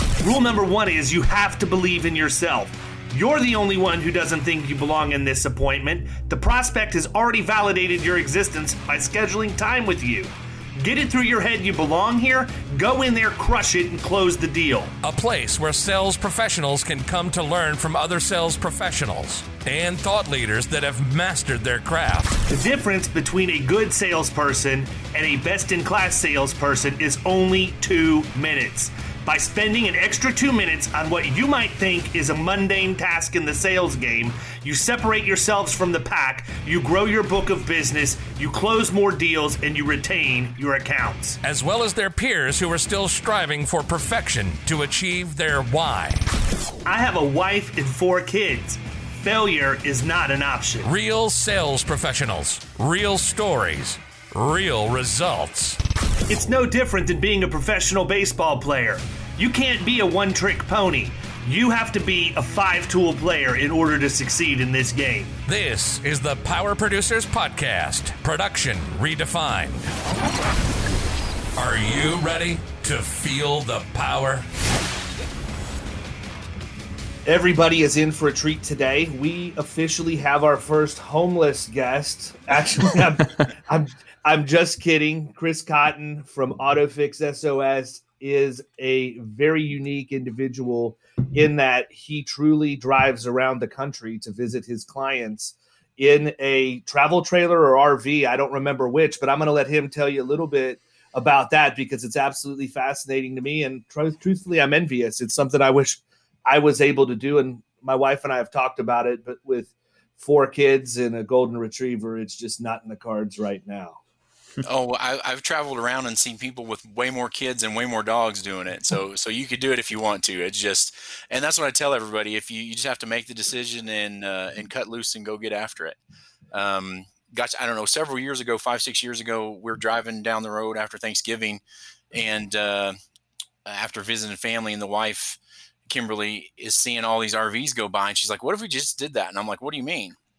Rule number one is you have to believe in yourself. You're the only one who doesn't think you belong in this appointment. The prospect has already validated your existence by scheduling time with you. Get it through your head you belong here, go in there, crush it, and close the deal. A place where sales professionals can come to learn from other sales professionals and thought leaders that have mastered their craft. The difference between a good salesperson and a best in class salesperson is only two minutes by spending an extra two minutes on what you might think is a mundane task in the sales game. You separate yourselves from the pack, you grow your book of business, you close more deals, and you retain your accounts. As well as their peers who are still striving for perfection to achieve their why. I have a wife and four kids. Failure is not an option. Real sales professionals, real stories, real results. It's no different than being a professional baseball player. You can't be a one trick pony. You have to be a five tool player in order to succeed in this game. This is the Power Producers Podcast, production redefined. Are you ready to feel the power? Everybody is in for a treat today. We officially have our first homeless guest. Actually, I'm, I'm, I'm just kidding. Chris Cotton from AutoFix SOS is a very unique individual in that he truly drives around the country to visit his clients in a travel trailer or RV. I don't remember which, but I'm going to let him tell you a little bit about that because it's absolutely fascinating to me. And tr- truthfully, I'm envious. It's something I wish I was able to do. And my wife and I have talked about it, but with four kids and a golden retriever, it's just not in the cards right now. Oh, I, have traveled around and seen people with way more kids and way more dogs doing it. So, so you could do it if you want to. It's just, and that's what I tell everybody. If you, you just have to make the decision and uh, and cut loose and go get after it. Um. I don't know. Several years ago, five six years ago, we are driving down the road after Thanksgiving, and uh, after visiting family, and the wife Kimberly is seeing all these RVs go by, and she's like, "What if we just did that?" And I'm like, "What do you mean?"